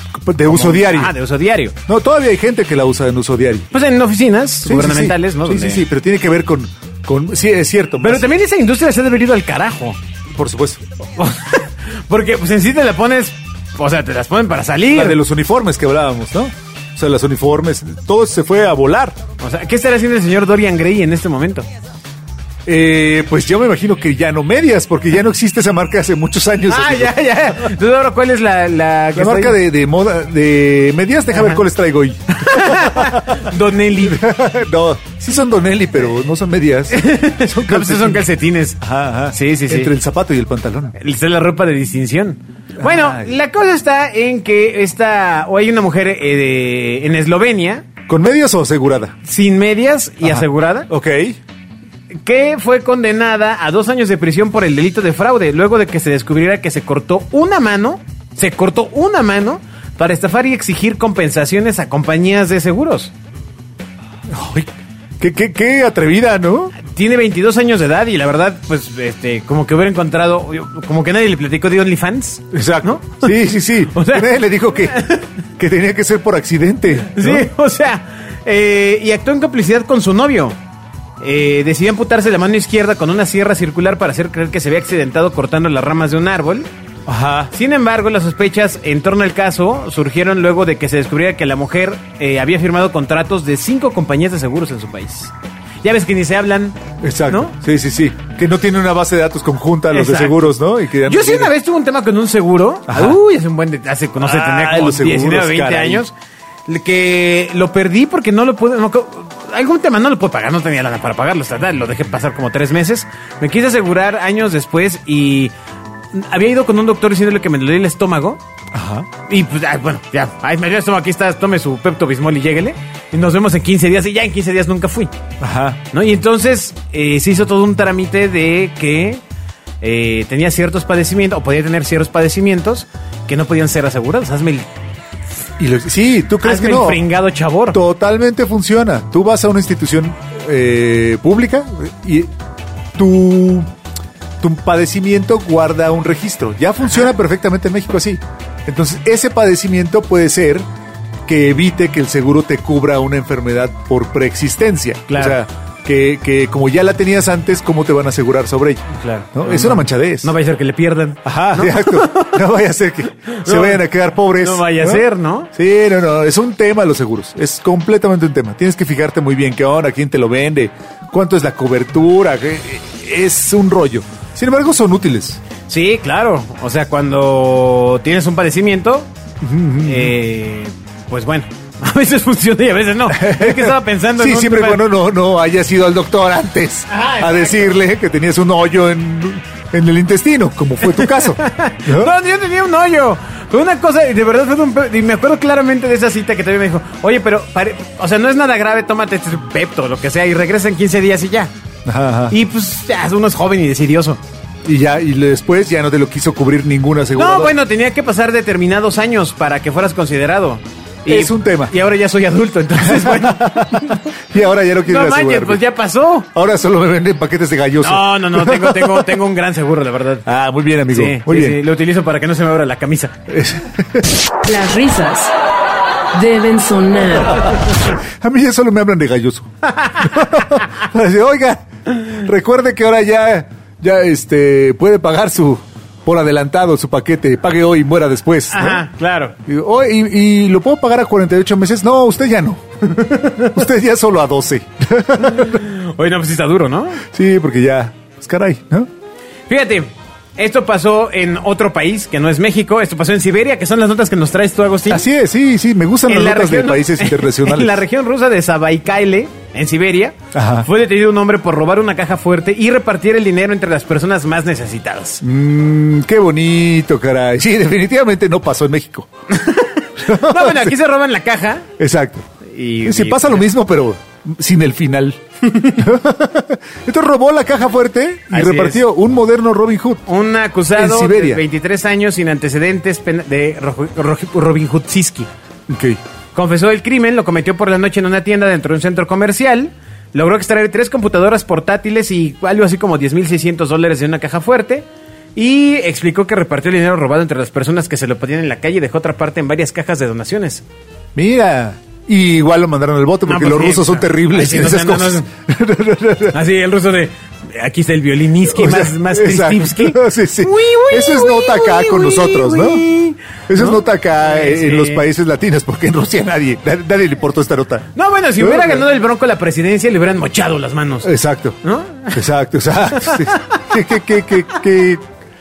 De uso diario. Ah, de uso diario. No, todavía hay gente que la usa en uso diario. Pues en oficinas Sí, gubernamentales, sí, sí. ¿no? Sí, Donde- sí, sí, pero tiene que ver con... con sí, es cierto. Pero más- también esa industria se ha devenido al carajo. Por supuesto. Porque, pues en sí te la pones. O sea, te las ponen para salir. La de los uniformes que hablábamos, ¿no? O sea, los uniformes, todo se fue a volar. O sea, ¿qué estará haciendo el señor Dorian Gray en este momento? Eh, pues yo me imagino que ya no medias, porque ya no existe esa marca hace muchos años. Ah, ya, ya. Entonces, ahora, ¿cuál es la, la, que La marca está ahí? de, de moda, de medias, deja ver Ajá. cuáles traigo hoy. Donelli. no, sí son Donelli, pero no son medias. Son No, pues esos son calcetines. Ajá, ajá. Sí, sí, sí. Entre el zapato y el pantalón. Esta es la ropa de distinción. Bueno, Ay. la cosa está en que esta, o hay una mujer eh, de- en Eslovenia, ¿Con medias o asegurada? sin medias y Ajá. asegurada, Ok. que fue condenada a dos años de prisión por el delito de fraude, luego de que se descubriera que se cortó una mano, se cortó una mano para estafar y exigir compensaciones a compañías de seguros. Ay, qué, qué- qué atrevida, ¿no? Tiene 22 años de edad y la verdad, pues, este, como que hubiera encontrado, como que nadie le platicó de OnlyFans. Exacto. Sí, sí, sí. O sea- Nadie le dijo que, que tenía que ser por accidente. ¿no? Sí, o sea, eh, y actuó en complicidad con su novio. Eh, decidió amputarse la mano izquierda con una sierra circular para hacer creer que se había accidentado cortando las ramas de un árbol. Ajá. Sin embargo, las sospechas en torno al caso surgieron luego de que se descubriera que la mujer eh, había firmado contratos de cinco compañías de seguros en su país. Ya ves que ni se hablan. Exacto. ¿no? Sí, sí, sí. Que no tiene una base de datos conjunta a los de Exacto. seguros, ¿no? Y que ya no Yo sí tiene- una vez tuve un tema con un seguro. Ajá. Uy, hace un buen... de- Hace, no sé, Ah, tenía como los seguros, 19, 20 caray. años. le- Que lo perdí porque no lo pude... no co- algún tema no lo pude pagar, no tenía lana para pagarlo. hasta tal, Lo dejé pasar como tres meses. Me quise asegurar años después y... Había ido con un doctor diciéndole que me dolía el estómago. Ajá. Y pues, ah, bueno, ya. Ay, me dio el estómago, aquí está, tome su Pepto Bismol y lléguele. Y nos vemos en 15 días. Y ya en 15 días nunca fui. Ajá. ¿no? Y entonces eh, se hizo todo un trámite de que eh, tenía ciertos padecimientos, o podía tener ciertos padecimientos que no podían ser asegurados. Hazme el, Y lo- sí, ¿tú crees hazme que el no? fringado chabor. Totalmente funciona. Tú vas a una institución eh, pública y tu, tu padecimiento guarda un registro. Ya funciona perfectamente en México así. Entonces, ese padecimiento puede ser que evite que el seguro te cubra una enfermedad por preexistencia. Claro. O sea, que, que como ya la tenías antes, ¿cómo te van a asegurar sobre ella? Claro. ¿No? Es una manchadez. No vaya a ser que le pierdan. Ajá, exacto. No vaya a ser que se No. vayan a quedar pobres. No vaya a ser, ¿no? Sí, no, no. Es un tema los seguros. Es completamente un tema. Tienes que fijarte muy bien qué onda, quién te lo vende, cuánto es la cobertura. qué- e, Es un rollo. Sin embargo, son útiles. Sí, claro. O sea, cuando tienes un padecimiento, eh, pues bueno, a veces funciona y a veces no. Es que estaba pensando Sí, en un siempre tema- cuando no, no hayas ido al doctor antes Ah, a exacto. decirle que tenías un hoyo en, en el intestino, como fue tu caso. ¿no? No, yo tenía un hoyo. Fue una cosa, y de verdad fue un pe- Y me acuerdo claramente de esa cita que también me dijo, oye, pero, pare- o sea, no es nada grave, tómate este pepto, lo que sea, y regresa en 15 días y ya. Ajá, ajá. Y pues ya, uno es joven y decidioso. Y ya, y después ya no te lo quiso cubrir ninguna aseguradora. No, bueno, tenía que pasar determinados años para que fueras considerado. Es un tema. Y ahora ya soy adulto, entonces, bueno. Y ahora ya no quiero no manches, asegurarme. pues ya pasó. Ahora solo me venden paquetes de galloso. No, no, no, tengo, tengo, tengo un gran seguro, la verdad. Ah, muy bien, amigo. Sí, muy sí, sí, bien. lo utilizo para que no se me abra la camisa. Las risas deben sonar. A mí ya solo me hablan de galloso. Para decir, Oiga, recuerde que ahora ya, ya este, puede pagar su por adelantado su paquete. Pague hoy, muera después. ¿no? Ajá, claro. Y, digo, "Oh, y- y lo puedo pagar a 48 meses? No, usted ya no. usted ya solo a 12. Oye, no, pues sí está duro, ¿no? sí, porque ya, pues caray, ¿no? Fíjate, esto pasó en otro país que no es México, esto pasó en Siberia, que son las notas que nos traes tú, Agustín. Así es, sí, sí, me gustan las notas de países internacionales. en la región rusa de Sabaikaile, en Siberia, Ajá. fue detenido un hombre por robar una caja fuerte y repartir el dinero entre las personas más necesitadas. Mm, qué bonito, caray. Sí, definitivamente no pasó en México. No, bueno, aquí se roban la caja. Exacto. Y, Y se y- pasa lo mismo, pero sin el final. Entonces robó la caja fuerte y Así repartió un moderno Robin Hood. Un En acusado Siberia. de 23 años sin antecedentes pena- de Rojo- Rojo- Robin Hood Siski. Ok. Confesó el crimen, lo cometió por la noche en una tienda dentro de un centro comercial. Logró extraer tres computadoras portátiles y algo así como 10.600 dólares de una caja fuerte. Y explicó que repartió el dinero robado entre las personas que se lo pedían en la calle y dejó otra parte en varias cajas de donaciones. Mira. Y igual lo mandaron al bote No, porque pues los sí, rusos son no. terribles Ay, sí, en no, esas no, no, cosas. Así el ruso de... Aquí está el violiniski, O sea, más, más exacto. Kristipski. Sí, sí. Uy, uy, Eso es uy, nota acá uy, con uy, nosotros, ¿no? uy. Eso es ¿No? nota acá Sí, eh, sí. en los países latinos, porque en Rusia nadie, nadie, nadie le importó esta nota. No, bueno, si No, hubiera no. ganado el Bronco la presidencia, le hubieran mochado las manos. Exacto. ¿No? Exacto, exacto. Sí. ¿Qué, qué, qué, qué, qué,